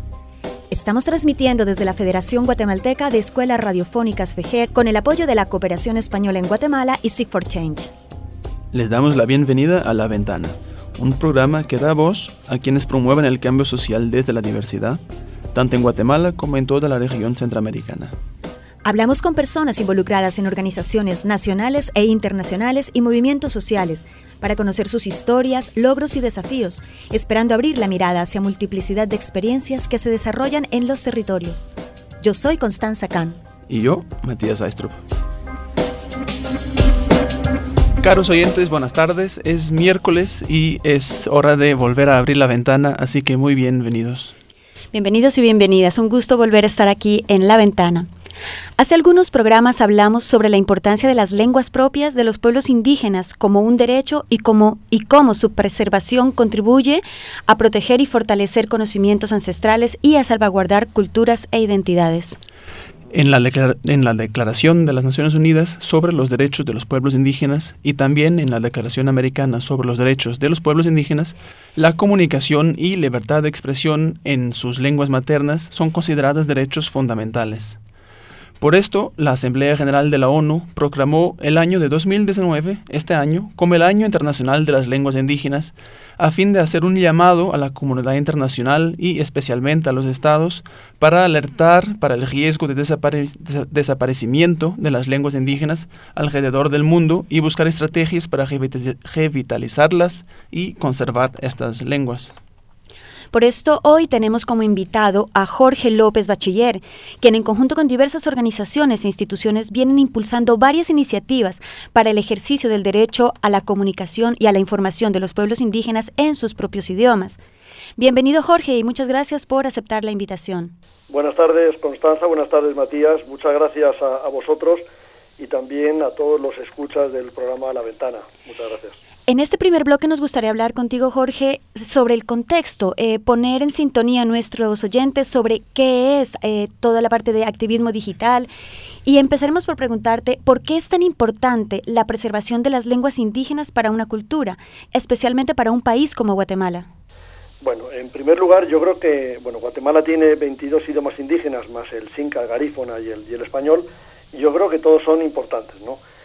Estamos transmitiendo desde la Federación Guatemalteca de Escuelas Radiofónicas FEGER con el apoyo de la Cooperación Española en Guatemala y Seek for Change. Les damos la bienvenida a La Ventana, un programa que da voz a quienes promueven el cambio social desde la diversidad, tanto en Guatemala como en toda la región centroamericana. Hablamos con personas involucradas en organizaciones nacionales e internacionales y movimientos sociales para conocer sus historias, logros y desafíos, esperando abrir la mirada hacia multiplicidad de experiencias que se desarrollan en los territorios. Yo soy Constanza Kahn. Y yo, Matías Aistrup. Caros oyentes, buenas tardes. Es miércoles y es hora de volver a abrir la ventana, así que muy bienvenidos. Bienvenidos y bienvenidas. Un gusto volver a estar aquí en La Ventana. Hace algunos programas hablamos sobre la importancia de las lenguas propias de los pueblos indígenas como un derecho y cómo, y cómo su preservación contribuye a proteger y fortalecer conocimientos ancestrales y a salvaguardar culturas e identidades. En la, en la, Declaración de las Naciones Unidas sobre los Derechos de los Pueblos Indígenas y también en la Declaración Americana sobre los Derechos de los Pueblos Indígenas, la comunicación y libertad de expresión en sus lenguas maternas son consideradas derechos fundamentales. Por esto, la Asamblea General de la ONU proclamó el año de 2019, este año, como el Año Internacional de las Lenguas Indígenas, a fin de hacer un llamado a la comunidad internacional y especialmente a los estados para alertar para el riesgo de desaparecimiento de las lenguas indígenas alrededor del mundo y buscar estrategias para revitalizarlas y conservar estas lenguas. Por esto hoy tenemos como invitado a Jorge López Bachiller, quien en conjunto con diversas organizaciones e instituciones vienen impulsando varias iniciativas para el ejercicio del derecho a la comunicación y a la información de los pueblos indígenas en sus propios idiomas. Bienvenido Jorge y muchas gracias por aceptar la invitación. Buenas tardes Constanza, buenas tardes Matías, muchas gracias a, a vosotros y también a todos los escuchas del programa La Ventana. Muchas gracias. En este primer bloque nos gustaría hablar contigo, Jorge, sobre el contexto, eh, poner en sintonía a nuestros oyentes sobre qué es eh, toda la parte de activismo digital y empezaremos por preguntarte por qué es tan importante la preservación de las lenguas indígenas para una cultura, especialmente para un país como Guatemala. Bueno, en primer lugar, yo creo que bueno, Guatemala tiene 22 idiomas indígenas, más el Cinca, el garífona y el, y el español, y yo creo que todos son importantes, ¿no?